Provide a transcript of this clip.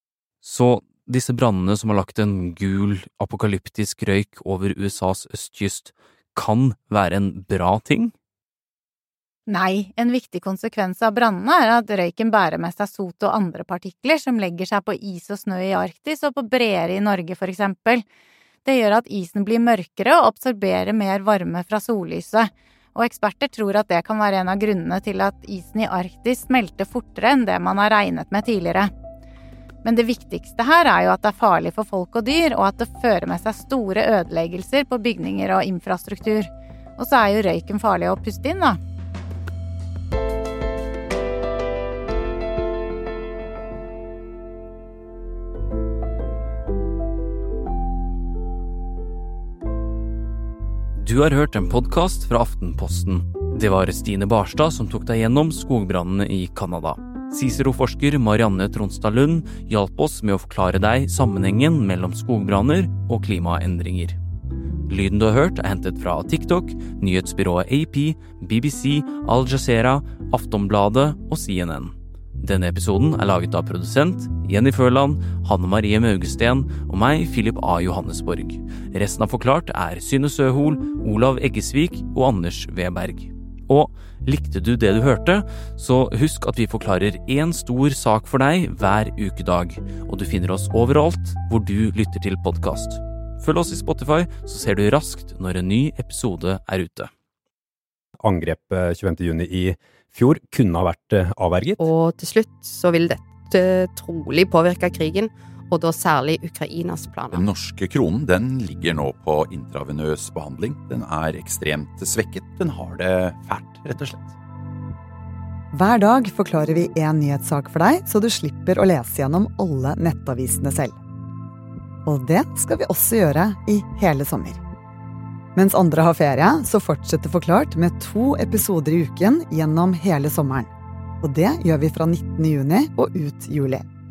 Så disse brannene som har lagt en gul, apokalyptisk røyk over USAs østkyst, kan være en bra ting? Nei, en viktig konsekvens av brannene er at røyken bærer med seg sot og andre partikler som legger seg på is og snø i Arktis og på breer i Norge, for eksempel. Det gjør at isen blir mørkere og absorberer mer varme fra sollyset, og eksperter tror at det kan være en av grunnene til at isen i Arktis smelter fortere enn det man har regnet med tidligere. Men det viktigste her er jo at det er farlig for folk og dyr, og at det fører med seg store ødeleggelser på bygninger og infrastruktur. Og så er jo røyken farlig å puste inn, da. Du har hørt en podkast fra Aftenposten. Det var Stine Barstad som tok deg gjennom skogbrannene i Canada. Cicero-forsker Marianne Tronstad Lund hjalp oss med å forklare deg sammenhengen mellom skogbranner og klimaendringer. Lyden du har hørt, er hentet fra TikTok, nyhetsbyrået AP, BBC, Al Jazeera, Aftonbladet og CNN. Denne episoden er laget av produsent Jenny Førland, Hanne Marie Maugesten og meg, Philip A. Johannesborg. Resten av Forklart er Synne Søhol, Olav Eggesvik og Anders Weberg. Og likte du det du hørte, så husk at vi forklarer én stor sak for deg hver ukedag, og du finner oss overalt hvor du lytter til podkast. Følg oss i Spotify, så ser du raskt når en ny episode er ute. Angrepet 25.6 i fjor kunne ha vært eh, avverget. Og til slutt så vil dette trolig påvirke krigen, og da særlig Ukrainas planer. Den norske kronen den ligger nå på intravenøs behandling. Den er ekstremt svekket. Den har det fælt, rett og slett. Hver dag forklarer vi én nyhetssak for deg, så du slipper å lese gjennom alle nettavisene selv. Og det skal vi også gjøre i hele sommer. Mens andre har ferie, så fortsetter Forklart med to episoder i uken gjennom hele sommeren. Og det gjør vi fra 19. juni og ut juli.